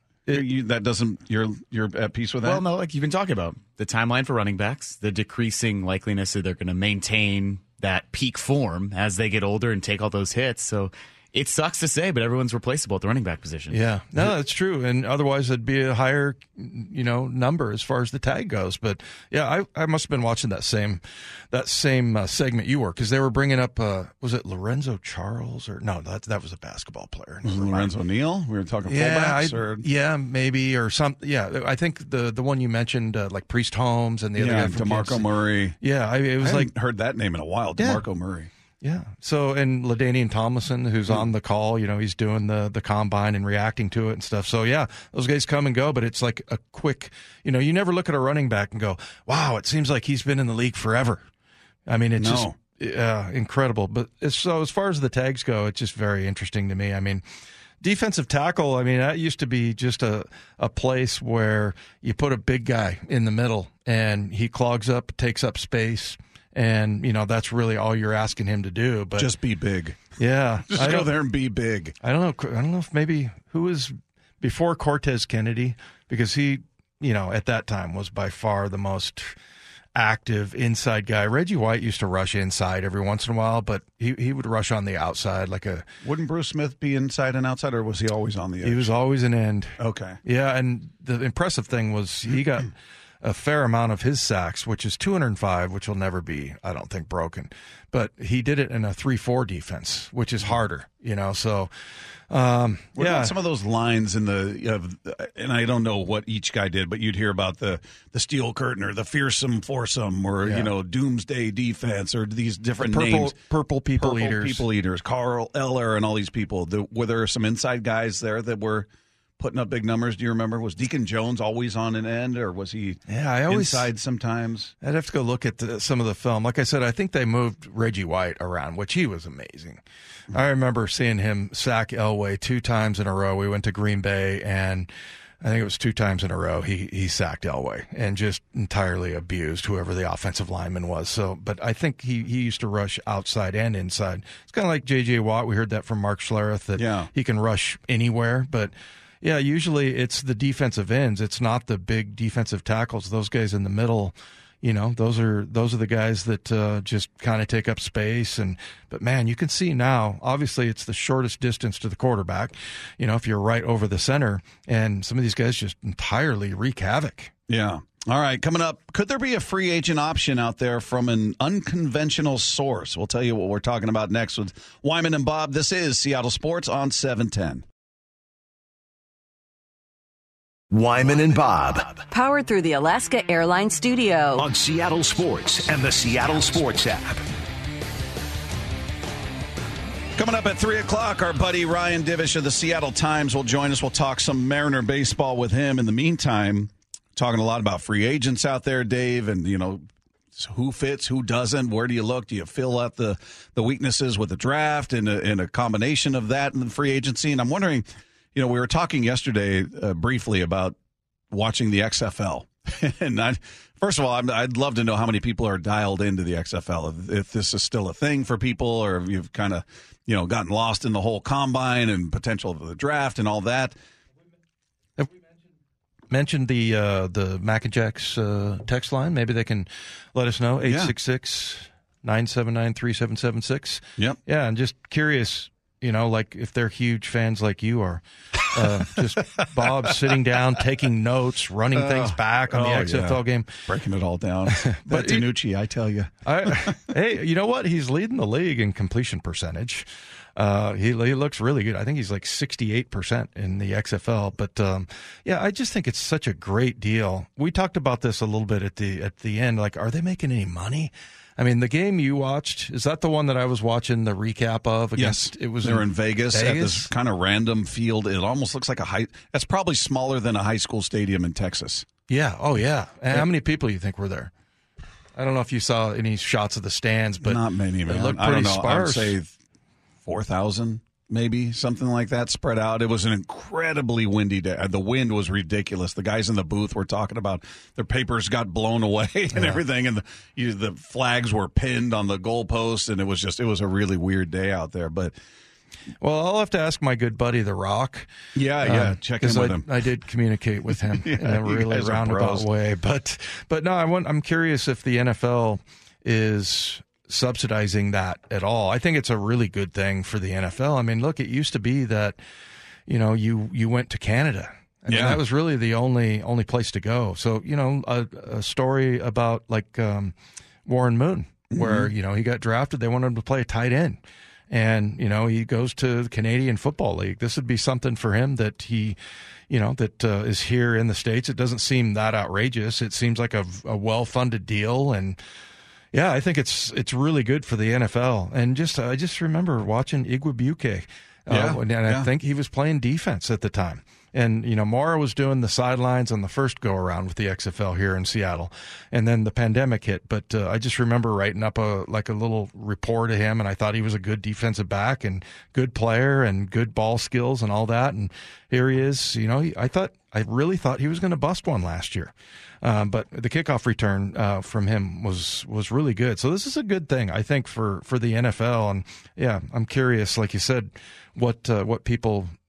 you, that doesn't you're you're at peace with that. Well, no, like you've been talking about the timeline for running backs, the decreasing likeliness that they're going to maintain that peak form as they get older and take all those hits. So it sucks to say, but everyone's replaceable at the running back position. yeah no that's true and otherwise it'd be a higher you know number as far as the tag goes but yeah I, I must have been watching that same that same uh, segment you were because they were bringing up uh, was it Lorenzo Charles or no that that was a basketball player Was it Lorenzo Neal. We were talking Yeah, fullbacks, I- or yeah, maybe or some. Yeah, I think the the one you mentioned, uh, like Priest Holmes and the other guy from Demarco Kansas- Murray. Yeah, I, it was haven't like heard that name in a while. Yeah. Demarco Murray. Yeah. So and Ladainian Tomlinson, who's on the call, you know, he's doing the the combine and reacting to it and stuff. So yeah, those guys come and go, but it's like a quick. You know, you never look at a running back and go, "Wow, it seems like he's been in the league forever." I mean, it's No. just uh, incredible. But so as far as the tags go, it's just very interesting to me. I mean. Defensive tackle, I mean, that used to be just a, a place where you put a big guy in the middle and he clogs up, takes up space, and, you know, that's really all you're asking him to do. But Just be big. yeah, Just I go there and be big. I don't know. I don't know if maybe who was before Cortez Kennedy because he, you know, at that time was by far the most active inside guy. Reggie White used to rush inside every once in a while, but he he would rush on the outside like a. Wouldn't Bruce Smith be inside and outside, or was he always on the edge? He was always an end. okay. Yeah, and the impressive thing was he got a fair amount of his sacks, which is 205, which will never be, I don't think, broken. But he did it in a 3 4 defense, which is harder, you know. So, um, What yeah. about some of those lines in the, of and I don't know what each guy did, but you'd hear about the the steel curtain or the fearsome foursome or Yeah. you know doomsday defense or these different purple, names. purple people Purple eaters. people eaters, Carl Eller, and all these people. The, were there some inside guys there that were putting up big numbers? Do you remember? Was Deacon Jones always on an end, or was he Yeah, I always- inside sometimes? I'd have to go look at the, some of the film. Like I said, I think they moved Reggie White around, which he was amazing. Mm-hmm. I remember seeing him sack Elway two times in a row. We went to Green Bay, and I think it was two times in a row he he sacked Elway and just entirely abused whoever the offensive lineman was. So, but I think he he used to rush outside and inside. It's kind of like J.J. Watt. We heard that from Mark Schlereth that Yeah. he can rush anywhere, but. Yeah, usually it's the defensive ends. It's not the big defensive tackles. Those guys in the middle, you know, those are those are the guys that uh, just kind of take up space. And but man, you can see now. Obviously, it's the shortest distance to the quarterback. You know, if you're right over the center, and some of these guys just entirely wreak havoc. Yeah. All right, coming up, could there be a free agent option out there from an unconventional source? We'll tell you what we're talking about next with Wyman and Bob. This is Seattle Sports on 710. Wyman and Bob Powered through the Alaska Airlines Studio. on Seattle Sports and the Seattle Sports app. Coming up at 3 o'clock, our buddy Ryan Divish of the Seattle Times will join us. We'll talk some Mariner baseball with him. In the meantime, talking a lot about free agents out there, Dave, and, you know, who fits, who doesn't, where do you look? Do you fill out the, the weaknesses with the draft and a, and a combination of that and the free agency? And I'm wondering, you know, we were talking yesterday uh, briefly about watching the XFL. and I, first of all, I'm, I'd love to know how many people are dialed into the XFL. If, if this is still a thing for people, or if you've kind of, you know, gotten lost in the whole combine and potential of the draft and all that. Mentioned the uh, the Mac and Jacks uh, text line. Maybe they can let us know 866 979 3776. Yep. Yeah, and just curious, you know, like if they're huge fans like you are, uh, just Bob sitting down, taking notes, running things back on the oh, XFL yeah. game. Breaking it all down. but DiNucci, I tell you. I, hey, you know what? He's leading the league in completion percentage. Uh, he he looks really good. I think he's like sixty eight percent in the XFL. But um, yeah, I just think it's such a great deal. We talked about this a little bit at the at the end. Like, are they making any money? I mean, the game you watched is that the one that I was watching the recap of? Against, it was they were in Vegas, at this kind of random field. It almost looks like a high. That's probably smaller than a high school stadium in Texas. Yeah. Oh, yeah. And how many people do you think were there? I don't know if you saw any shots of the stands, but Not many, man. It looked I pretty don't know. I would sparse. say four thousand, maybe something like that, spread out. It was an incredibly windy day. The wind was ridiculous. The guys in the booth were talking about their papers got blown away and everything, and the you, the flags were pinned on the goalposts, and it was just it was a really weird day out there. But well, I'll have to ask my good buddy The Rock. yeah, yeah, Uh, check in with I, him. I did communicate with him in Yeah, a you really roundabout way, but but no, I want, I'm curious if the NFL is subsidizing that at all. I think it's a really good thing for the NFL. I mean, look, it used to be that you know you you went to Canada. I mean, Yeah. that was really the only only place to go. So you know, a, a story about like um, Warren Moon, where Mm-hmm. you know he got drafted. They wanted him to play a tight end, and you know he goes to the Canadian Football League. This would be something for him that he, you know, that uh, is here in the states. It doesn't seem that outrageous. It seems like a, a well funded deal, and Yeah, I think it's it's really good for the NFL. And just I just remember watching Igwebuike. Uh, Yeah, and yeah. I think he was playing defense at the time. And you know, Mara was doing the sidelines on the first go around with the XFL here in Seattle, and then the pandemic hit. But uh, I just remember writing up a like a little report of him, and I thought he was a good defensive back and good player and good ball skills and all that. And here he is. You know, he, I thought I really thought he was going to bust one last year. Um, but the kickoff return uh, from him was was really good. So this is a good thing, I think, for for the NFL. And yeah, I'm curious, like you said, what uh, what people